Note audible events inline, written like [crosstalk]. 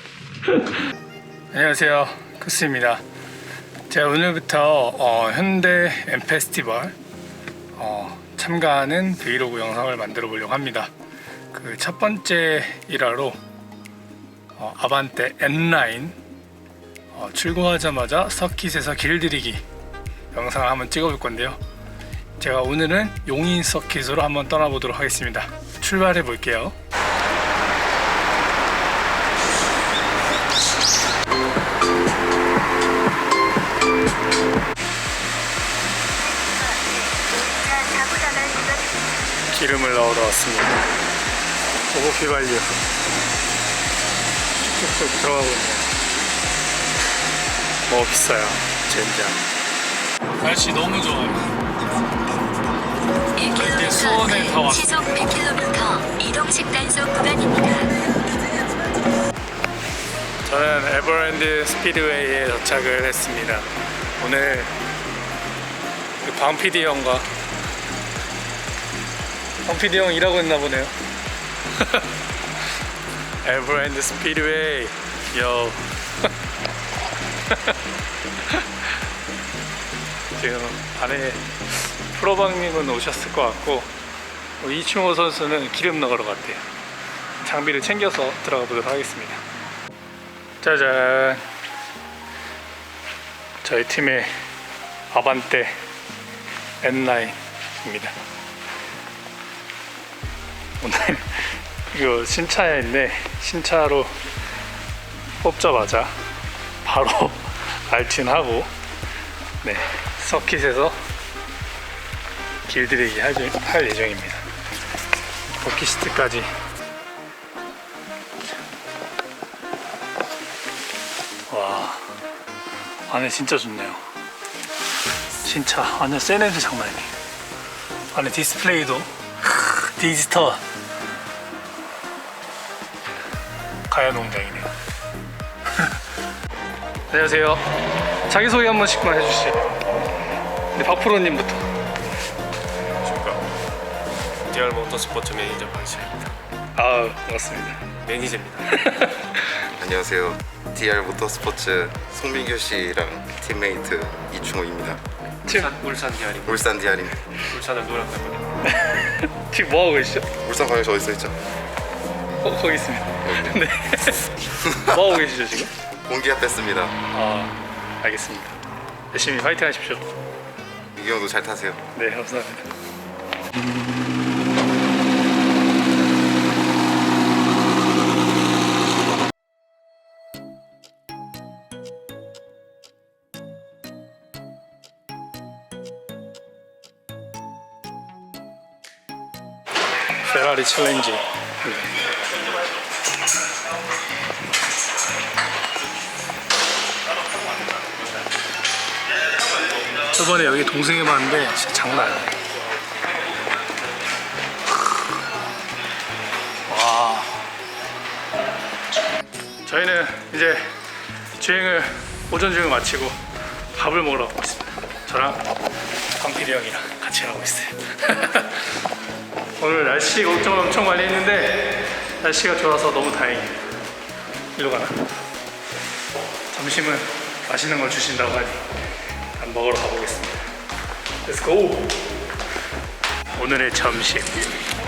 안녕하세요. 쿠스입니다. 제가 오늘부터 어, 현대 M 페스티벌 어, 참가하는 브이로그 영상을 만들어 보려고 합니다. 그 첫 번째 일화로 어, 아반떼 N9 어, 출고하자마자 서킷에서 길들이기 영상을 한번 찍어 볼 건데요. 제가 오늘은 용인 서킷으로 한번 떠나보도록 하겠습니다 출발해 볼게요 기름을 넣으러 왔습니다. 오버 휘발유 쭉쭉 들어가고 있네요. 뭐 비싸요, 젠장. 날씨 너무 좋아요. 수원에 다 왔어요. 시속 100km 이동식 단속 구간입니다. 저는 에버랜드 스피드웨이에 도착을 했습니다. 오늘 그 방PD 형과 방PD 형 일하고 있나 보네요. [laughs] 에버랜드 스피드웨이, 요. [laughs] 지금 안에 프로방님은 오셨을 것 같고 뭐 이충호 선수는 기름 넣으러 갔대요. 장비를 챙겨서 들어가 보도록 하겠습니다. 짜잔 저희 팀의 아반떼 N9입니다 오늘 [laughs] 이거 신차인데 신차로 뽑자마자 바로 [laughs] 알틴하고 네 서킷에서 길들이기 할, 할 예정입니다. 버킷시트까지. 와 안에 진짜 좋네요. 신차 완전 새 냄새 장난이네 안에 디스플레이도 크, 디지털. 가야 농장이네요. [laughs] 안녕하세요. 자기소개 한 번씩만 해주시죠. 네, 박프로님부터 안녕하십니까. DR 모터스포츠 매니저 박시입니다. 아우 반갑습니다 매니저입니다. [laughs] 안녕하세요. DR 모터스포츠 송민규 씨랑 팀메이트 이충호입니다. 지금, 울산 DR입니다. 울산 DR입니다. 울산을 노력해보니 [laughs] 지금 뭐 하고 계시죠? 울산 광역시 어디 서 있죠? 어, 거기 있습니다 여기. 네 [laughs] 뭐 하고 계시죠 지금? 공기압 뺐습니다. 아 알겠습니다 열심히 파이팅 하십시오 민규 형도 잘 타세요. 네 감사합니다 페라리 챌린지. 저번에 여기 동생이 봤는데 진짜 장난 아니에요 와. 저희는 이제 주행을 오전 주행을 마치고 밥을 먹으러 가고 있습니다. 저랑 강필이 형이랑 같이 가고 있어요 [laughs] 날씨 걱정을 엄청 많이 했는데 날씨가 좋아서 너무 다행이에요 일로 가나? 점심은 맛있는 걸 주신다고 하니 한번 먹으러 가보겠습니다 Let's go! 오늘의 점심